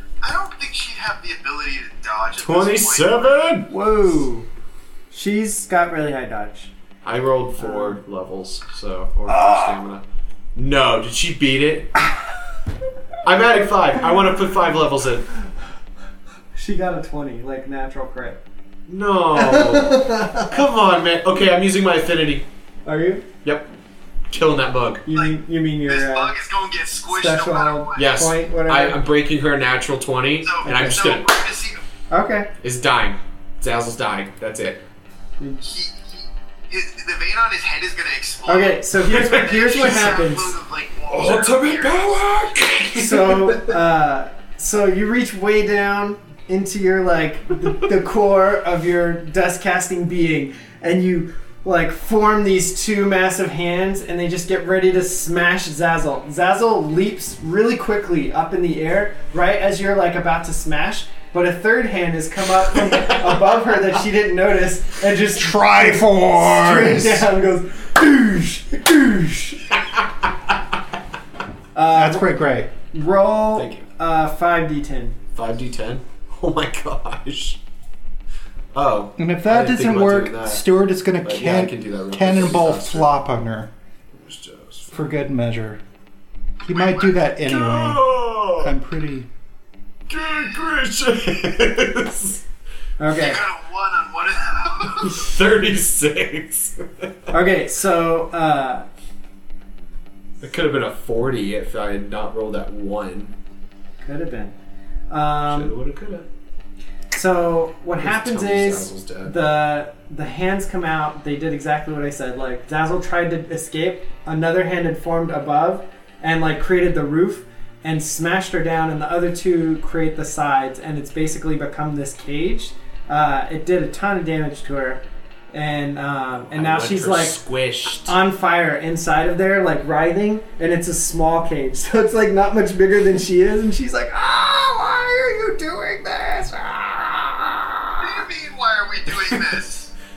I don't think she'd have the ability to dodge. at this point. Twenty-seven. Whoa. She's got really high dodge. I rolled four Uh. levels, so or stamina. No, did she beat it? I'm adding five. I want to put five levels in. She got a 20, like natural crit. No. Come on, man. Okay, I'm using my affinity. Are you? Yep. Killing that bug. You mean you mean This your uh, bug is gonna get squished no special? matter what. Yes. Point, whatever. I, I'm breaking her natural 20, So, and I'm just so gonna. we're gonna see. Okay. It's dying. Zazzle's dying. That's it. He, he, his, the vein on his head is gonna explode. Okay. So here's what here's what happens. Like, Oh, power! So uh, so you reach way down into your like the, the core of your dust casting being, and you like form these two massive hands, and they just get ready to smash Zazzle. Zazzle leaps really quickly up in the air right as you're like about to smash. But a third hand has come up from above her that she didn't notice and just straight Triforce. down goes doosh doosh. That's pretty great. Roll Thank you. uh five d ten. 5d10? Oh my gosh. Oh. And if I that didn't think doesn't about doing work, that. Stuart is gonna But yeah, I can- can do that real quick. cannonball Faster. flop on her It's just- for good measure. He might do that anyway. Oh! I'm pretty. Good gracious! Okay. Got a one on one of those. 36. Okay, so uh It could have been a 40 if I had not rolled that one. could have been. Shoulda, Um, woulda, coulda. so what happens tell me is Zazzle's dead. the the hands come out. They did exactly what I said. Like Dazzle tried to escape, another hand had formed above and like created the roof and smashed her down, and the other two create the sides, and it's basically become this cage. Uh, it did a ton of damage to her, and um, and now Let she's her like squished. on fire inside of there, like writhing, and it's a small cage, so it's like not much bigger than she is, and she's like, ah, why are you doing this? Ah." what do you mean? Why are we doing this?